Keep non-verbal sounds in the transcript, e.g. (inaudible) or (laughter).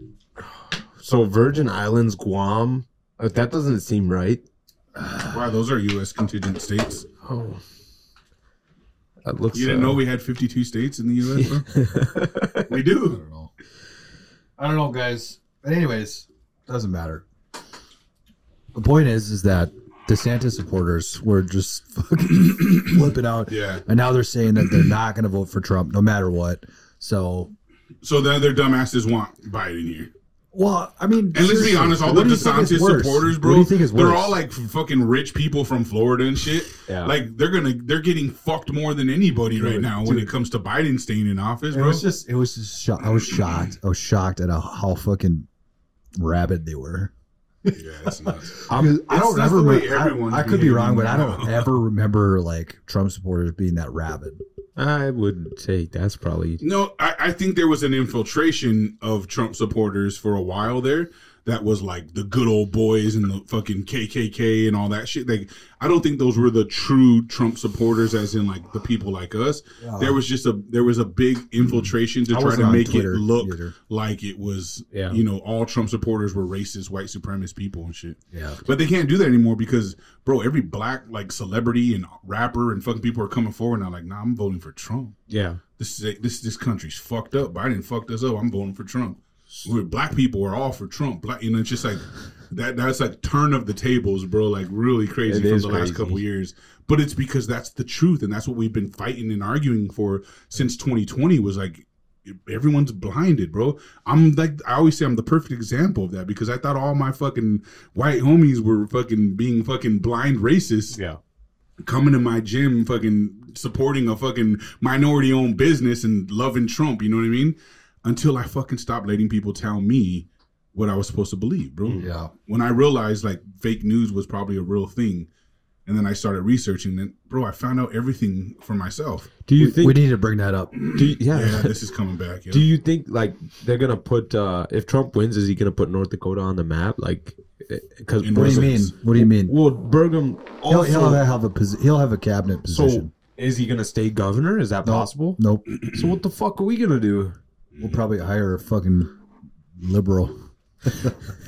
so Virgin Islands, Guam. uh, That doesn't seem right. Wow, those are U.S. contingent states. Oh, that looks. uh, You didn't know we had 52 states in the U.S. bro? know. we I do. don't know. I don't know, guys. But anyways, doesn't matter. The point is, is that DeSantis supporters were just (laughs) fucking flipping out, Yeah. and now they're saying that they're not going to vote for Trump no matter what. So, So the other dumbasses want Biden here. well, I mean, And let's be seriously, honest, all the what do you think is DeSantis worse? supporters, bro, What do you think is they're worse? all like fucking rich people from Florida and shit. (laughs) Yeah. Like they're gonna, they're getting fucked more than anybody right Dude, now when it dude. comes to Biden staying in office, It bro. was just, it was just shocked. I was shocked. I was shocked at how fucking rabid they were. yeah, that's nuts. I'm- I It's- don't that's ever. the way remember- I- everyone's I, could be behaving wrong, but I now. don't ever remember like Trump supporters being that rabid. I would say that's probably No, I, I think there was an infiltration of Trump supporters for a while there. That was like the good old boys and the fucking KKK and all that shit. Like, I don't think those were the true Trump supporters, as in like the people like us. There was just a there was a big infiltration to Uh-huh. I try wasn't to on make Twitter it look either. like it was, Yeah. you know, all Trump supporters were racist, white supremacist people and shit. Yeah. But they can't do that anymore because, bro, every black like celebrity and rapper and fucking people are coming forward now. Like, nah, I'm voting for Trump (clears throat) yeah. this is this this country's fucked up. Biden fucked us up. I'm voting for Trump. We're black people are all for Trump. Black, you know, it's just like that. That's like turn of the tables, bro. Like really crazy It from is the crazy. last couple years. But it's because that's the truth, and that's what we've been fighting and arguing for since 2020. Was like everyone's blinded, bro. I'm like I always say I'm the perfect example of that because I thought all my fucking white homies were fucking being fucking blind racists Yeah. coming to my gym fucking supporting a fucking minority owned business and loving Trump, you know what I mean? Until I fucking stopped letting people tell me what I was supposed to believe, bro. Mm-hmm. Yeah. When I realized like fake news was probably a real thing and then I started researching and bro, I found out everything for myself. Do you We, think? we need to bring that up. do you, yeah. Yeah, this is coming back. Yeah. Do you think like they're gonna put uh if Trump wins, is he gonna put North Dakota on the map? Like, because In What do you mean? What do you mean? Well, Burgum He'll, he'll also. have a posi- he'll have a cabinet So position. is he gonna stay governor? Is that No. possible? (clears throat) nope. (laughs) So what the fuck are we gonna do? We'll probably hire a fucking liberal.